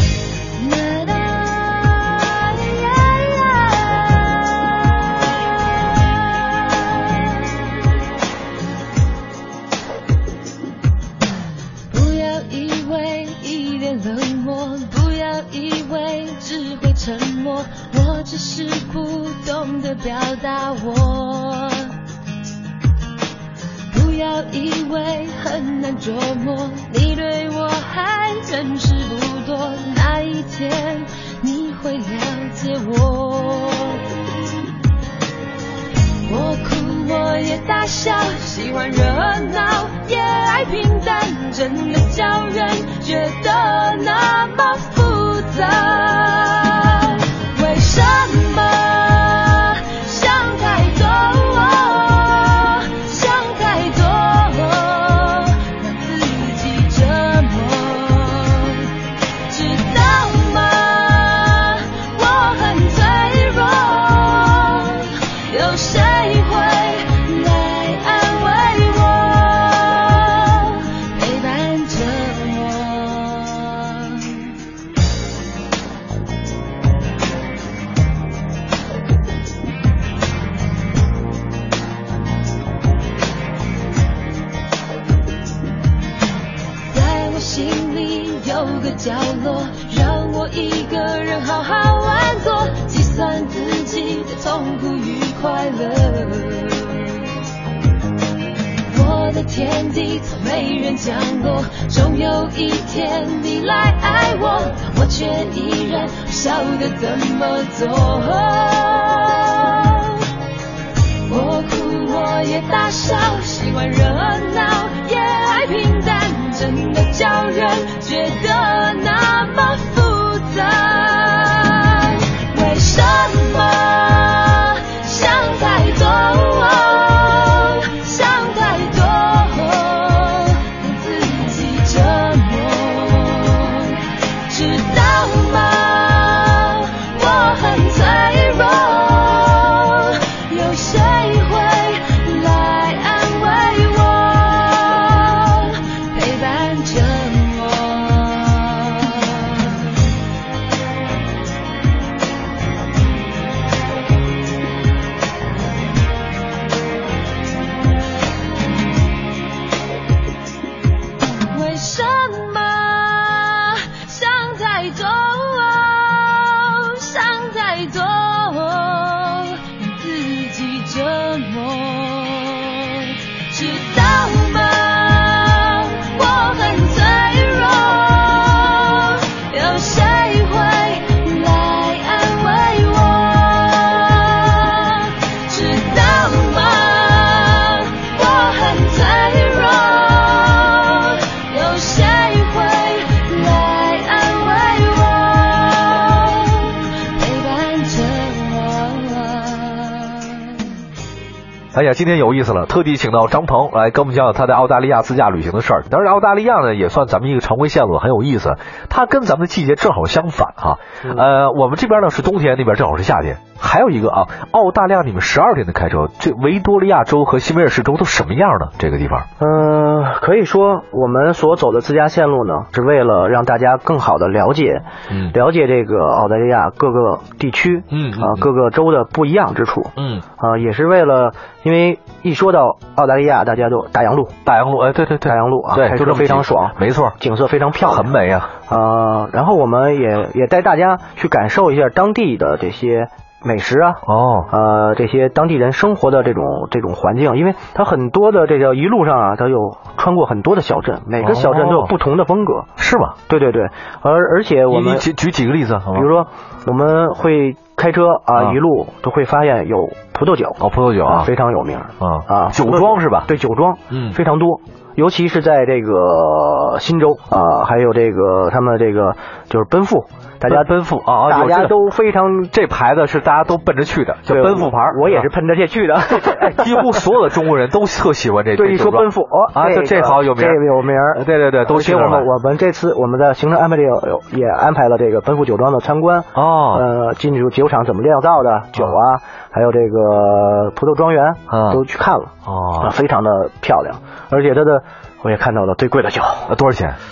不要以为一脸冷漠，不要以为只会沉默，我只是不懂得表达我。不要以为很难琢磨，你对我还认识不多，那一天你会了解我。我哭，我也大笑，喜欢热闹，也爱平淡，真的叫人觉得那么复杂。为什么想太多，想太多，让自己折磨？知道吗？我很脆弱，有谁会来安慰我，陪伴着我？在我心里有个角落，让我一个人好好玩过，计算自己的痛苦与快乐。我的天地从没人降落，终有一天你来爱我，我却依然不晓得怎么做。我哭我也大笑，喜欢热闹，也爱平淡，真的叫人觉得那么复杂。为什么想太多，想太多，让自己折磨？知道吗？我很脆弱，有谁会来安慰我，陪伴着我？为什么想太多，想太多，让自己折磨？知道吗？我很脆弱，有谁会来安慰我？知道吗？我很脆弱，有谁会来安慰我，陪伴着我？哎呀，今天有意思了，特地请到张鹏来跟我们讲讲他在澳大利亚自驾旅行的事儿。当然，澳大利亚呢也算咱们一个常规线路，很有意思。它跟咱们的季节正好相反哈、嗯呃，我们这边呢是冬天，那边正好是夏天。还有一个啊，澳大利亚你们十二天的开车，这维多利亚州和新威尔士州都什么样呢？这个地方嗯、可以说我们所走的自驾线路呢，是为了让大家更好的了解，嗯了解这个澳大利亚各个地区，嗯嗯啊、嗯各个州的不一样之处，嗯，啊、也是为了，因为一说到澳大利亚，大家都大洋路，大洋路，哎，对对对，大洋路啊对，开就车这么非常几爽没错，景色非常漂亮，很美啊。呃，然后我们也也带大家去感受一下当地的这些美食啊，哦，呃，这些当地人生活的这种这种环境，因为它很多的这个一路上啊，它有穿过很多的小镇，每个小镇都有哦不同的风格。是吗？对对对，而而且我你们哦你举举几个例子啊好吗？比如说我们会开车啊，啊一路都会发现有葡萄酒，哦，葡萄酒啊啊，非常有名啊啊，酒庄是吧？对酒庄，嗯非常多，尤其是在这个新州啊，还有这个他们这个就是奔赴，大家奔奔赴啊啊大有这家个都非常这牌子是大家都奔着去的，叫对奔赴牌儿。啊我也是奔着这去的。 哎，几 乎所有的中国人都特喜欢这对，这一说酒庄奔赴，哦，啊，这这这个好有名这儿，呃个有名儿。对对对，都而且去我那们儿了。我们这次我们的行程安排里有有也安排了这个奔赴酒庄的参观，哦，呃，进入酒厂怎么酿造的酒啊，还有这个葡萄庄园啊都去看了，啊，哦，非常的漂亮，而且它的我也看到了最贵的酒，啊多少钱？，